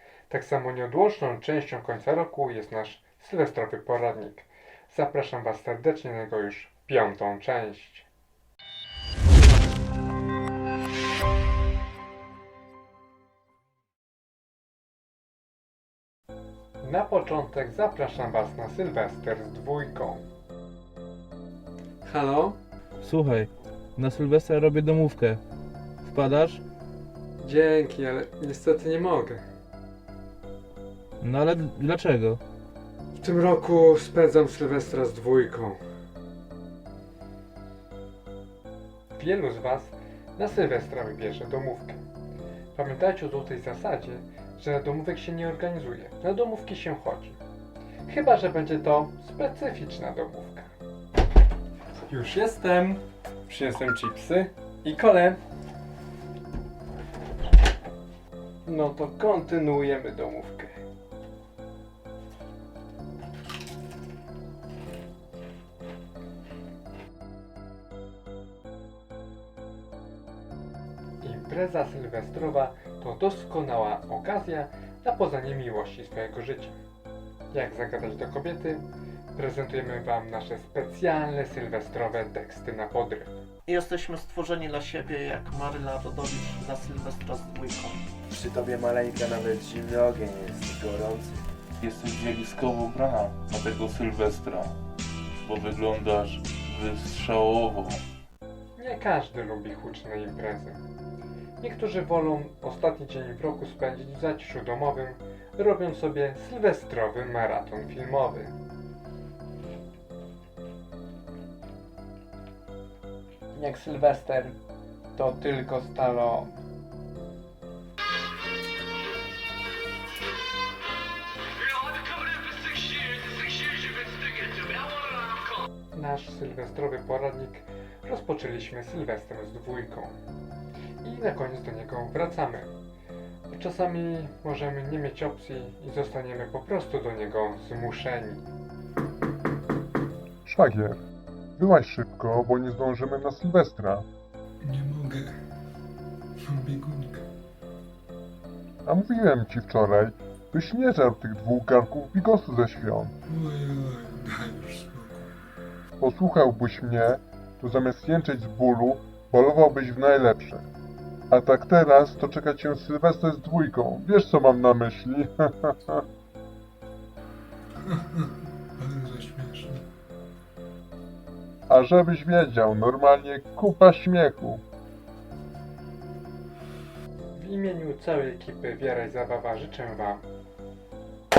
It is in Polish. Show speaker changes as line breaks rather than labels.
tak samo nieodłączną częścią końca roku jest nasz sylwestrowy poradnik. Zapraszam Was serdecznie na jego już piątą część. Na początek zapraszam Was na Sylwester z dwójką. Halo?
Słuchaj, na Sylwestra robię domówkę. Wpadasz?
Dzięki, ale niestety nie mogę.
No ale dlaczego?
W tym roku spędzam Sylwestra z dwójką. Wielu z Was na Sylwestra wybierze domówkę. Pamiętajcie o złotej zasadzie, że na domówek się nie organizuje, na domówki się chodzi. Chyba, że będzie to specyficzna domówka. Już jestem. Przyniosłem chipsy i kole. No to kontynuujemy domówkę. Impreza sylwestrowa to doskonała okazja na poznanie miłości swojego życia. Jak zagadać do kobiety? Prezentujemy Wam nasze specjalne sylwestrowe teksty na podryw.
Jesteśmy stworzeni dla siebie jak Maryla Rodowicz na Sylwestra z dwójką.
Przy tobie maleńka nawet zimny ogień jest gorący.
Jesteś zjawiskowo ubrana na tego Sylwestra, bo wyglądasz wystrzałowo.
Nie każdy lubi huczne imprezy. Niektórzy wolą ostatni dzień w roku spędzić w zaciszu domowym, robiąc sobie sylwestrowy maraton filmowy. Jak Sylwester, to tylko stalo. Nasz sylwestrowy poradnik rozpoczęliśmy Sylwestrem z dwójką. I na koniec do niego wracamy. Czasami możemy nie mieć opcji i zostaniemy po prostu do niego zmuszeni.
Szwagier, byłaś szybko, bo nie zdążymy na Sylwestra.
Nie mogę. Mam biegunkę.
A mówiłem ci wczoraj, byś nie żarł tych dwóch garków bigosu ze świąt.
Ojoj, daj już spokój.
Posłuchałbyś mnie, to zamiast jęczeć z bólu, bolowałbyś w najlepsze. A tak teraz, to czeka cię Sylwester z dwójką. Wiesz co mam na myśli? A żebyś wiedział, normalnie kupa śmiechu.
W imieniu całej ekipy Wiara i Zabawa życzę Wam